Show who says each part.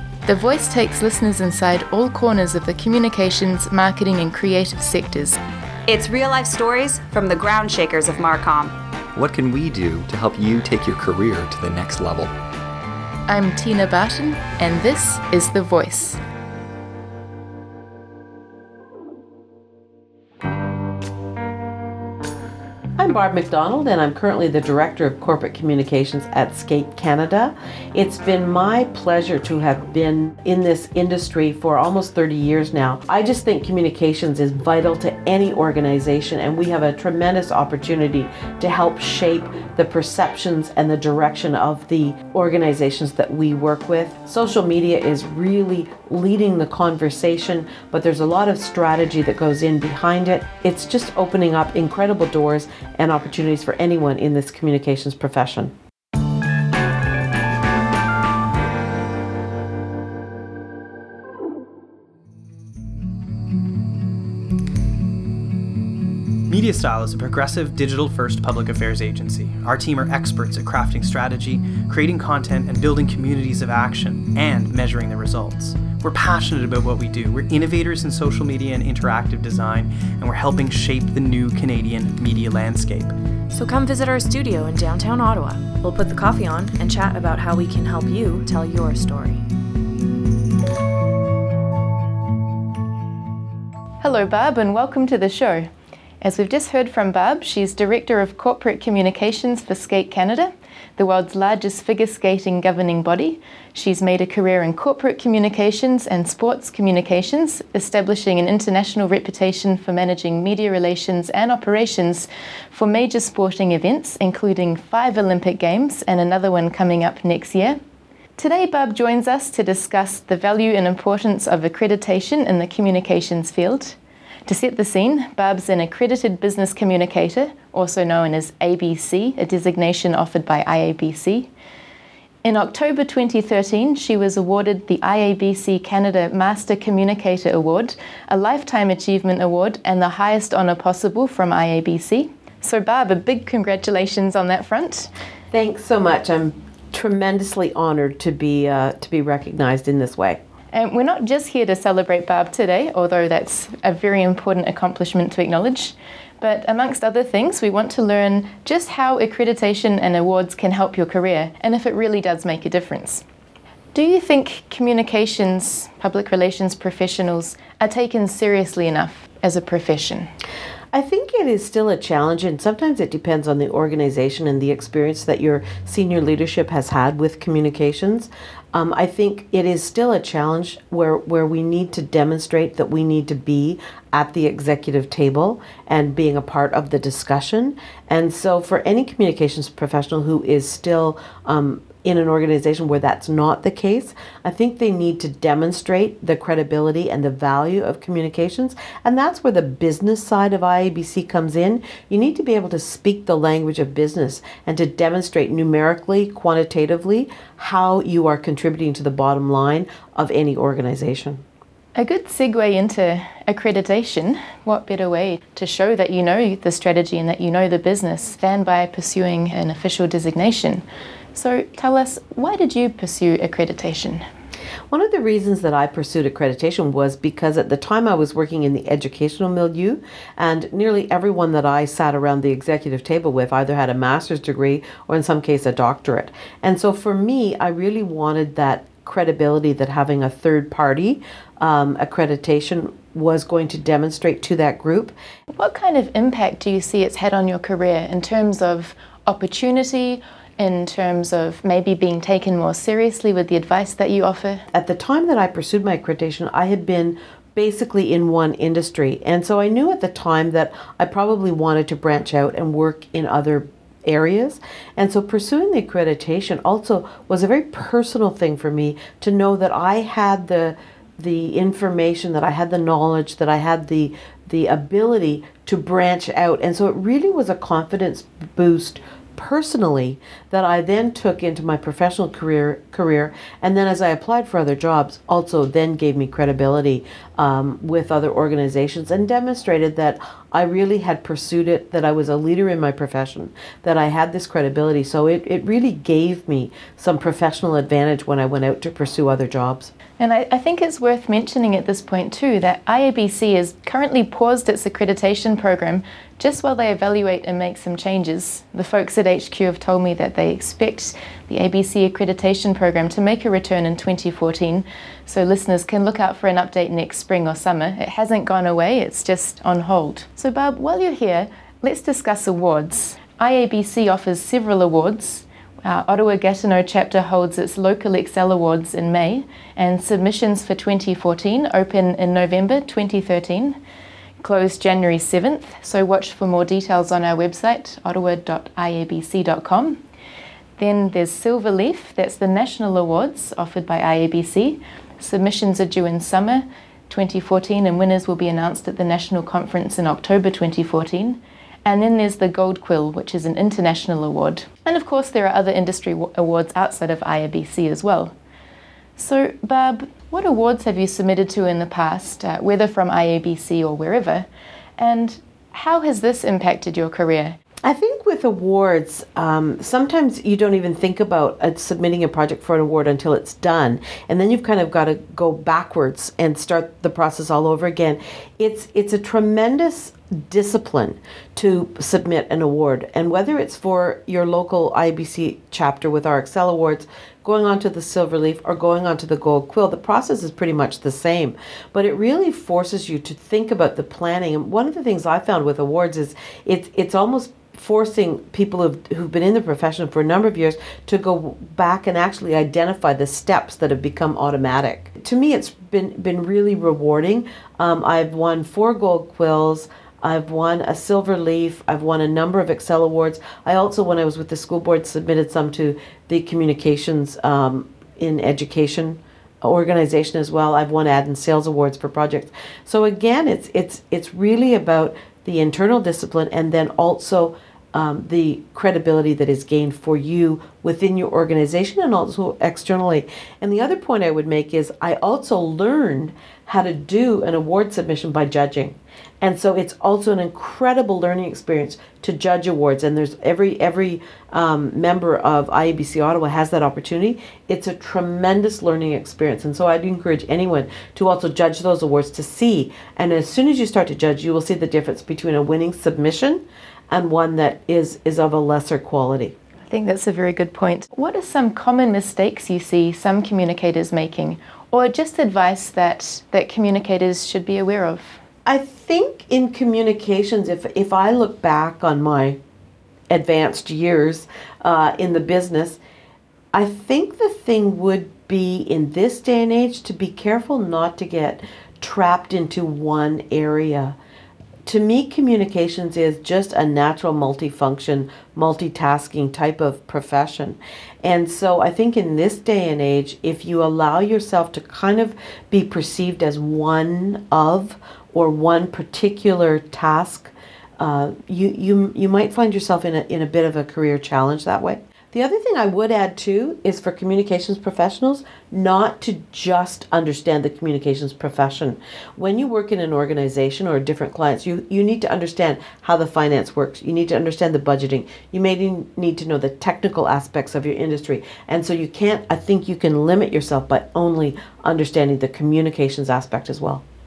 Speaker 1: The Voice takes listeners inside all corners of the communications, marketing, and creative sectors.
Speaker 2: It's real life stories from the ground shakers of Marcom.
Speaker 3: What can we do to help you take your career to the next level?
Speaker 1: I'm Tina Barton, and this is The Voice.
Speaker 4: I'm Barb MacDonald, and I'm currently the Director of Corporate Communications at Skate Canada. It's been my pleasure to have been in this industry for almost 30 years now. I just think communications is vital to any organization, and we have a tremendous opportunity to help shape the perceptions and the direction of the organizations that we work with. Social media is really leading the conversation, but there's a lot of strategy that goes in behind it. It's just opening up incredible doors and opportunities for anyone in this communications profession.
Speaker 5: MediaStyle is a progressive, digital first public affairs agency. Our team are experts at crafting strategy, creating content, and building communities of action, and measuring the results. We're passionate about what we do. We're innovators in social media and interactive design, and we're helping shape the new Canadian media landscape.
Speaker 6: So come visit our studio in downtown Ottawa. We'll put the coffee on and chat about how we can help you tell your story.
Speaker 1: Hello, Barb, and welcome to the show. As we've just heard from Barb, she's Director of Corporate Communications for Skate Canada, the world's largest figure skating governing body. She's made a career in corporate communications and sports communications, establishing an international reputation for managing media relations and operations for major sporting events, including five Olympic Games and another one coming up next year. Today, Barb joins us to discuss the value and importance of accreditation in the communications field. To set the scene, Barb's an accredited business communicator, also known as ABC, a designation offered by IABC. In October 2013, she was awarded the IABC Canada Master Communicator Award, a Lifetime Achievement Award, and the highest honour possible from IABC. So, Barb, a big congratulations on that front.
Speaker 4: Thanks so much. I'm tremendously honoured to be uh, to be recognised in this way.
Speaker 1: And we're not just here to celebrate Barb today, although that's a very important accomplishment to acknowledge. But amongst other things, we want to learn just how accreditation and awards can help your career and if it really does make a difference. Do you think communications, public relations professionals are taken seriously enough as a profession?
Speaker 4: I think it is still a challenge, and sometimes it depends on the organization and the experience that your senior leadership has had with communications. Um, I think it is still a challenge where, where we need to demonstrate that we need to be at the executive table and being a part of the discussion. And so, for any communications professional who is still um, in an organization where that's not the case, I think they need to demonstrate the credibility and the value of communications. And that's where the business side of IABC comes in. You need to be able to speak the language of business and to demonstrate numerically, quantitatively, how you are contributing to the bottom line of any organization.
Speaker 1: A good segue into accreditation. What better way to show that you know the strategy and that you know the business than by pursuing an official designation? So tell us, why did you pursue accreditation?
Speaker 4: One of the reasons that I pursued accreditation was because at the time I was working in the educational milieu, and nearly everyone that I sat around the executive table with either had a master's degree or, in some case, a doctorate. And so for me, I really wanted that credibility that having a third party um, accreditation was going to demonstrate to that group.
Speaker 1: What kind of impact do you see it's had on your career in terms of opportunity? In terms of maybe being taken more seriously with the advice that you offer?
Speaker 4: At the time that I pursued my accreditation, I had been basically in one industry. And so I knew at the time that I probably wanted to branch out and work in other areas. And so pursuing the accreditation also was a very personal thing for me to know that I had the the information that I had the knowledge that I had the the ability to branch out and so it really was a confidence boost personally that I then took into my professional career career and then as I applied for other jobs also then gave me credibility um, with other organizations and demonstrated that I really had pursued it, that I was a leader in my profession, that I had this credibility. So it, it really gave me some professional advantage when I went out to pursue other jobs.
Speaker 1: And I, I, think it's worth mentioning at this point too that IABC has currently paused its accreditation program just while they evaluate and make some changes. The folks at HQ have told me that they expect the ABC accreditation program to make a return in 2014, so listeners can look out for an update next spring or summer. It hasn't gone away, it's just on hold. So, Barb, while you're here, let's discuss awards. IABC offers several awards. Our Ottawa Gatineau chapter holds its local Excel Awards in May, and submissions for 2014 open in November 2013, closed January 7th. So watch for more details on our website, ottawa.iabc.com. Then there's Silver Leaf, that's the national awards offered by IABC. Submissions are due in summer 2014, and winners will be announced at the national conference in October 2014. And then there's the Gold Quill, which is an international award. And of course, there are other industry awards outside of IABC as well. So, Barb, what awards have you submitted to in the past, uh, whether from IABC or wherever? And how has this impacted your career?
Speaker 4: I think with awards, um, sometimes you don't even think about uh, submitting a project for an award until it's done, and then you've kind of got to go backwards and start the process all over again. It's it's a tremendous discipline to submit an award, and whether it's for your local IBC chapter with our Excel Awards, going on to the Silver Leaf, or going on to the Gold Quill, the process is pretty much the same. But it really forces you to think about the planning. And one of the things I found with awards is it's it's almost forcing people who've, who've been in the profession for a number of years to go back and actually identify the steps that have become automatic. To me, it's been, been really rewarding. Um, I've won four gold quills. I've won a silver leaf. I've won a number of Excel awards. I also, when I was with the school board, submitted some to the communications um, in education organization as well. I've won ad and sales awards for projects. So again, it's it's it's really about the internal discipline and then also um, the credibility that is gained for you within your organization and also externally. And the other point I would make is I also learned how to do an award submission by judging. And so it's also an incredible learning experience to judge awards. And there's every every um, member of IABC Ottawa has that opportunity. It's a tremendous learning experience. And so I'd encourage anyone to also judge those awards to see. And as soon as you start to judge, you will see the difference between a winning submission and one that is, is of a lesser quality.
Speaker 1: I think that's a very good point. What are some common mistakes you see some communicators making, or just advice that, that communicators should be aware of?
Speaker 4: I think in communications, if, if I look back on my advanced years uh, in the business, I think the thing would be in this day and age to be careful not to get trapped into one area to me, communications is just a natural multifunction, multitasking type of profession. And so I think in this day and age, if you allow yourself to kind of be perceived as one of or one particular task, uh, you, you, you might find yourself in a, in a bit of a career challenge that way. The other thing I would add too is for communications professionals not to just understand the communications profession. When you work in an organization or different clients, you, you need to understand how the finance works. You need to understand the budgeting. You may need to know the technical aspects of your industry. And so you can't, I think you can limit yourself by only understanding the communications aspect as well.